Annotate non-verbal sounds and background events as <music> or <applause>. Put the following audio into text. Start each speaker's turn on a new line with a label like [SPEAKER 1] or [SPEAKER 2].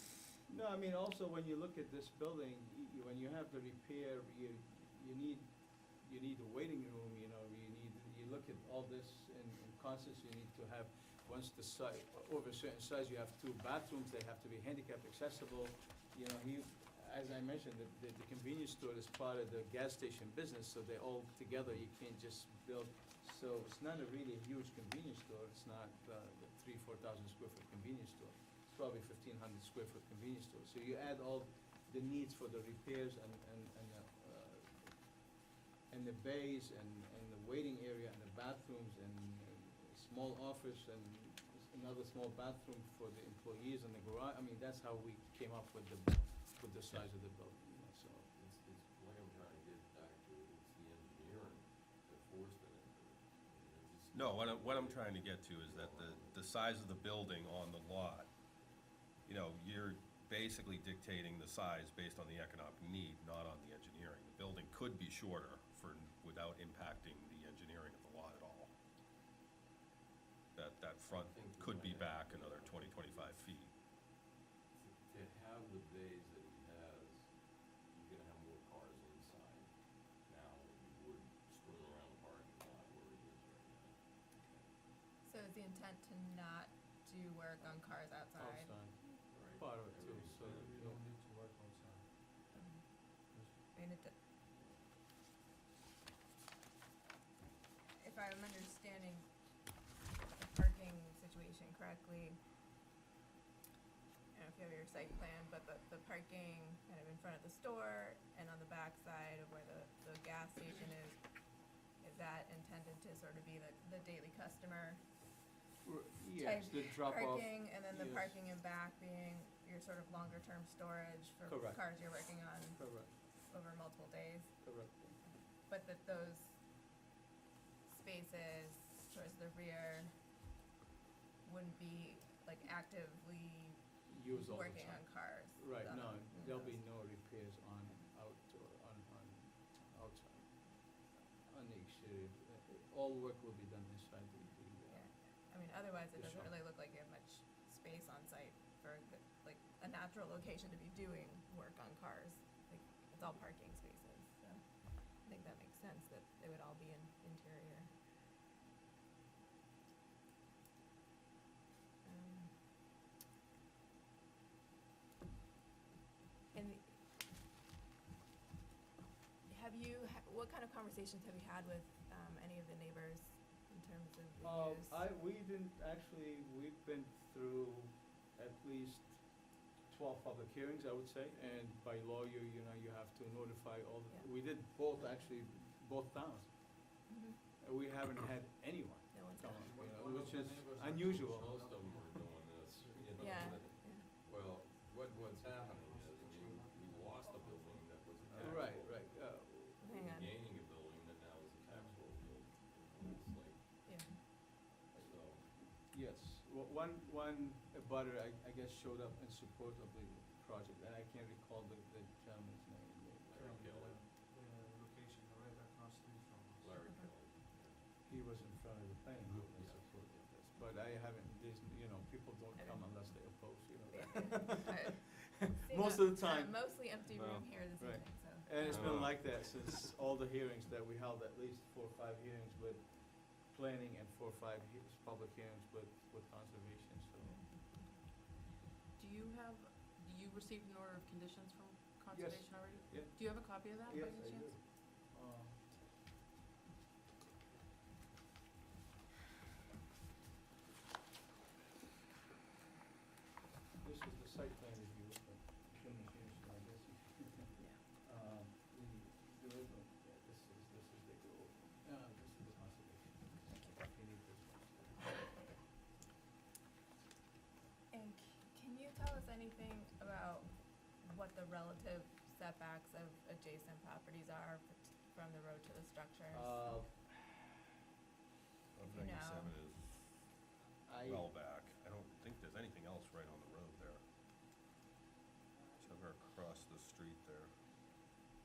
[SPEAKER 1] No, I mean, also, when you look at this building, y- you- when you have the repair, you, you need, you need a waiting room, you know, you need, you look at all this in, in concerts, you need to have, once the size, over a certain size, you have two bathrooms, they have to be handicap accessible, you know, he, as I mentioned, the, the- the convenience store is part of the gas station business, so they're all together, you can't just build, so it's not a really huge convenience store, it's not, uh, the three, four thousand square foot convenience store it's probably fifteen hundred square foot convenience store. So you add all the needs for the repairs and, and, and, the, uh, and the bays and, and the waiting area and the bathrooms and uh, small office and s- another small bathroom for the employees and the garage. I mean, that's how we came up with the, with the size of the building, you know, so.
[SPEAKER 2] It's, it's like I'm trying to get back to, it's the engineering, the forcement.
[SPEAKER 3] No, what I'm, what I'm trying to get to is that the, the size of the building on the lot, you know, you're basically dictating the size based on the economic need, not on the engineering. The building could be shorter for, without impacting the engineering of the lot at all. That, that front could be back another 20, 25 feet.
[SPEAKER 2] To have the bays that he has, you're gonna have more cars inside now than you would screwing around the parking lot where it is right now.
[SPEAKER 4] So is the intent to not do work on cars outside?
[SPEAKER 1] Outside,
[SPEAKER 2] Right?
[SPEAKER 1] part of it too,
[SPEAKER 2] Everything's
[SPEAKER 1] so,
[SPEAKER 2] better.
[SPEAKER 1] you know,
[SPEAKER 4] Mm-hmm. I mean, it d- If I'm understanding the parking situation correctly, I don't know if you have your site plan, but the, the parking kind of in front of the store and on the back side of where the, the gas station is, is that intended to sort of be the, the daily customer
[SPEAKER 1] r- yes,
[SPEAKER 4] Type
[SPEAKER 1] the drop off.
[SPEAKER 4] parking, and then the
[SPEAKER 1] yes.
[SPEAKER 4] parking in back being your sort of longer-term storage for
[SPEAKER 1] Correct.
[SPEAKER 4] cars you're working on
[SPEAKER 1] Correct,
[SPEAKER 4] over multiple days,
[SPEAKER 1] correct.
[SPEAKER 4] but that those spaces towards the rear wouldn't be like actively
[SPEAKER 1] Use all the
[SPEAKER 4] working
[SPEAKER 1] time.
[SPEAKER 4] on cars. mm-hmm.
[SPEAKER 1] Right,
[SPEAKER 4] on-
[SPEAKER 1] no,
[SPEAKER 4] on
[SPEAKER 1] there'll
[SPEAKER 4] those.
[SPEAKER 1] be no repairs on outdoor, on, on outside, on the exterior. Uh, All work will be done inside the, the,
[SPEAKER 4] Yeah.
[SPEAKER 1] uh,
[SPEAKER 4] I mean, otherwise it
[SPEAKER 1] Yeah,
[SPEAKER 4] doesn't
[SPEAKER 1] sure.
[SPEAKER 4] really look like you have much space on site for a good- like a natural location to be doing work on cars. Like, it's all parking spaces, so I think that makes sense that they would all be in interior. Um, And the- have you, ha- what kind of conversations have you had with um, any of the neighbors in terms of the
[SPEAKER 1] Uh,
[SPEAKER 4] use?
[SPEAKER 1] I, we didn't, actually, we've been through at least twelve public hearings, I would say, and by law, you, you know, you have to notify all, the-
[SPEAKER 4] Yeah.
[SPEAKER 1] we did both, actually, both towns.
[SPEAKER 4] Mhm.
[SPEAKER 1] Uh, We haven't had anyone
[SPEAKER 4] No one's
[SPEAKER 1] come, up,
[SPEAKER 4] done it.
[SPEAKER 1] you know,
[SPEAKER 2] One of
[SPEAKER 1] which
[SPEAKER 2] the
[SPEAKER 1] is
[SPEAKER 2] neighbors are-
[SPEAKER 1] unusual.
[SPEAKER 2] Most of them are doing this, <laughs> you know.
[SPEAKER 4] Yeah,
[SPEAKER 2] that-
[SPEAKER 4] yeah.
[SPEAKER 2] Well, what, what's happening is, I mean, we lost a building that was a taxable.
[SPEAKER 1] Right, right, uh,
[SPEAKER 2] We were
[SPEAKER 4] Hang on.
[SPEAKER 2] Gaining a building that now is a taxable building, you know, it's like,
[SPEAKER 4] Yeah.
[SPEAKER 2] so,
[SPEAKER 1] Yes, Wha- one, one abutter, I, I guess, showed up in support of the project, and I can't recall the, the gentleman's name.
[SPEAKER 2] Larry Kelly,
[SPEAKER 5] location right across the street from us.
[SPEAKER 2] Larry Kelly.
[SPEAKER 1] He was in front of the planning group in
[SPEAKER 2] Yeah.
[SPEAKER 1] support of this, but I haven't, there's, you know, people don't
[SPEAKER 4] Okay.
[SPEAKER 1] come unless they oppose, you know.
[SPEAKER 4] Yeah.
[SPEAKER 1] that.
[SPEAKER 4] Seeing
[SPEAKER 1] <laughs> Most of
[SPEAKER 4] a-
[SPEAKER 1] the
[SPEAKER 4] a
[SPEAKER 1] time.
[SPEAKER 4] Mostly empty
[SPEAKER 6] Well,
[SPEAKER 4] room here this
[SPEAKER 1] right.
[SPEAKER 4] evening, so.
[SPEAKER 1] And it's
[SPEAKER 3] Oh.
[SPEAKER 1] been like that since all the hearings that we held, at least four or five hearings with planning and four or five hea- public hearings with, with conservation, so.
[SPEAKER 7] Do you have, do you received an order of conditions from
[SPEAKER 1] Yes.
[SPEAKER 7] conservation already?
[SPEAKER 1] Yeah.
[SPEAKER 7] Do you have a copy of that by
[SPEAKER 1] Yes,
[SPEAKER 7] any
[SPEAKER 1] I do.
[SPEAKER 7] chance?
[SPEAKER 1] Uh, This is the site plan review, but shouldn't have changed, I guess. Um, the, the original, yeah, this is, this is the, uh, this is the conservation. You need this one.
[SPEAKER 4] And c- can you tell us anything about what the relative setbacks of adjacent properties are f- from the road to the structures?
[SPEAKER 1] Uh,
[SPEAKER 3] I
[SPEAKER 4] If you
[SPEAKER 3] think
[SPEAKER 4] know.
[SPEAKER 3] seven is
[SPEAKER 1] I,
[SPEAKER 3] well back. I don't think there's anything else right on the road there. Somewhere across the street there.